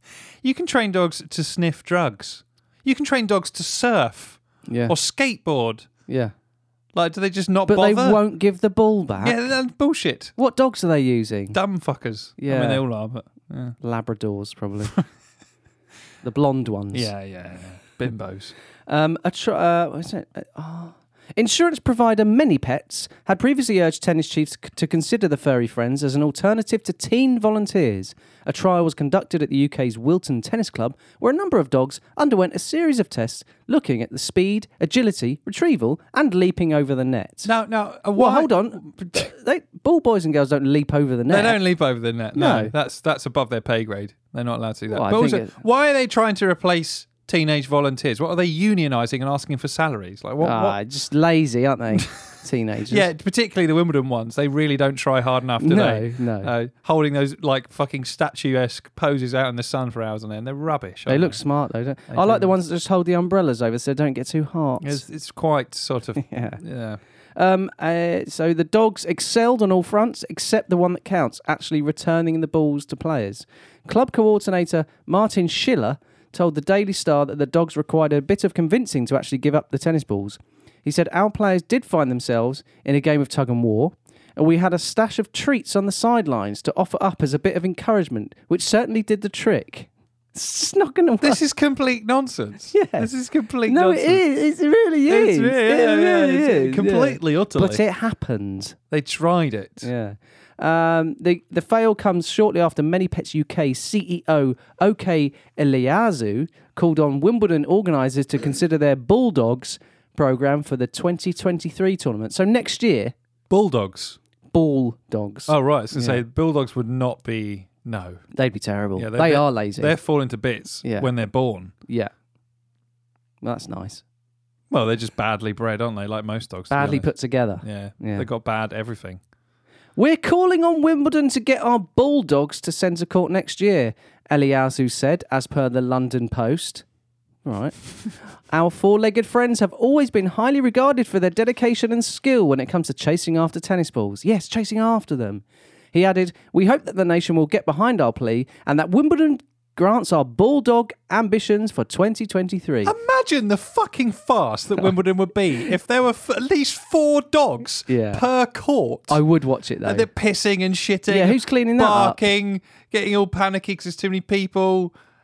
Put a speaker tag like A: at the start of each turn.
A: you can train dogs to sniff drugs. You can train dogs to surf
B: Yeah,
A: or skateboard.
B: yeah.
A: Like, do they just not
B: But
A: bother?
B: they won't give the ball back.
A: Yeah, that's bullshit.
B: What dogs are they using?
A: Dumb fuckers. I
B: Yeah.
A: mean, they all are. But yeah,
B: Labradors, probably. the blonde ones.
A: yeah, yeah. yeah. Bimbos.
B: Um, a tr- uh, what is it? Uh, ah. Insurance provider Many Pets had previously urged tennis chiefs c- to consider the furry friends as an alternative to teen volunteers. A trial was conducted at the UK's Wilton Tennis Club, where a number of dogs underwent a series of tests looking at the speed, agility, retrieval, and leaping over the net.
A: Now, now, uh,
B: well,
A: why-
B: hold on. they, ball boys and girls don't leap over the
A: They
B: net.
A: don't leap over the net. No,
B: No.
A: that's that's above their pay grade. They're not allowed to do that.
B: Well, I
A: but also,
B: think it-
A: why are they trying to replace teenage volunteers? What are they unionising and asking for salaries? Like what? what-
B: Ah, just lazy, aren't they? Teenagers.
A: Yeah, particularly the Wimbledon ones. They really don't try hard enough, do
B: No,
A: they?
B: no.
A: Uh, holding those like fucking statuesque poses out in the sun for hours on end. They're rubbish.
B: They
A: aren't
B: look smart though. Don't
A: They
B: I like
A: do.
B: the ones that just hold the umbrellas over so they don't get too hot.
A: It's, it's quite sort of.
B: Yeah.
A: Yeah.
B: Um, uh, so the dogs excelled on all fronts except the one that counts, actually returning the balls to players. Club coordinator Martin Schiller told the Daily Star that the dogs required a bit of convincing to actually give up the tennis balls. He said, Our players did find themselves in a game of tug and war, and we had a stash of treats on the sidelines to offer up as a bit of encouragement, which certainly did the trick. It's just not going to work.
A: This is complete nonsense.
B: Yeah.
A: This is complete
B: no, it
A: nonsense.
B: is. It really is.
A: It's really,
B: it
A: yeah,
B: really
A: yeah,
B: is.
A: it's completely,
B: yeah.
A: utterly.
B: But it happened.
A: they tried it.
B: Yeah. Um, the the fail comes shortly after Many Pets UK CEO OK Eliazu called on Wimbledon organisers to consider their Bulldogs program for the 2023 tournament. So next year,
A: Bulldogs.
B: Bulldogs.
A: Oh right, I was gonna
B: Yeah.
A: say bulldogs would not be no.
B: They'd be terrible.
A: Yeah,
B: they
A: they're bit-
B: are lazy.
A: They're falling to bits
B: Yeah.
A: when they're born.
B: Yeah. Well, that's nice.
A: Well, they're just badly bred, aren't they? Like most dogs. to be
B: Badly
A: honest.
B: put together.
A: Yeah.
B: Yeah.
A: They got bad everything.
B: We're calling on Wimbledon to get our Bulldogs to centre court next year, Eliazu said, as per the London Post. Right. our four legged friends have always been highly regarded for their dedication and skill when it comes to chasing after tennis balls. Yes, chasing after them. He added, We hope that the nation will get behind our plea and that Wimbledon grants our bulldog ambitions for 2023.
A: Imagine the fucking farce that Wimbledon would be if there were f- at least four dogs
B: Yeah.
A: per court.
B: I would watch it though.
A: They're pissing and shitting.
B: Yeah, who's cleaning that up?
A: Barking, getting all panicky because there's too many people.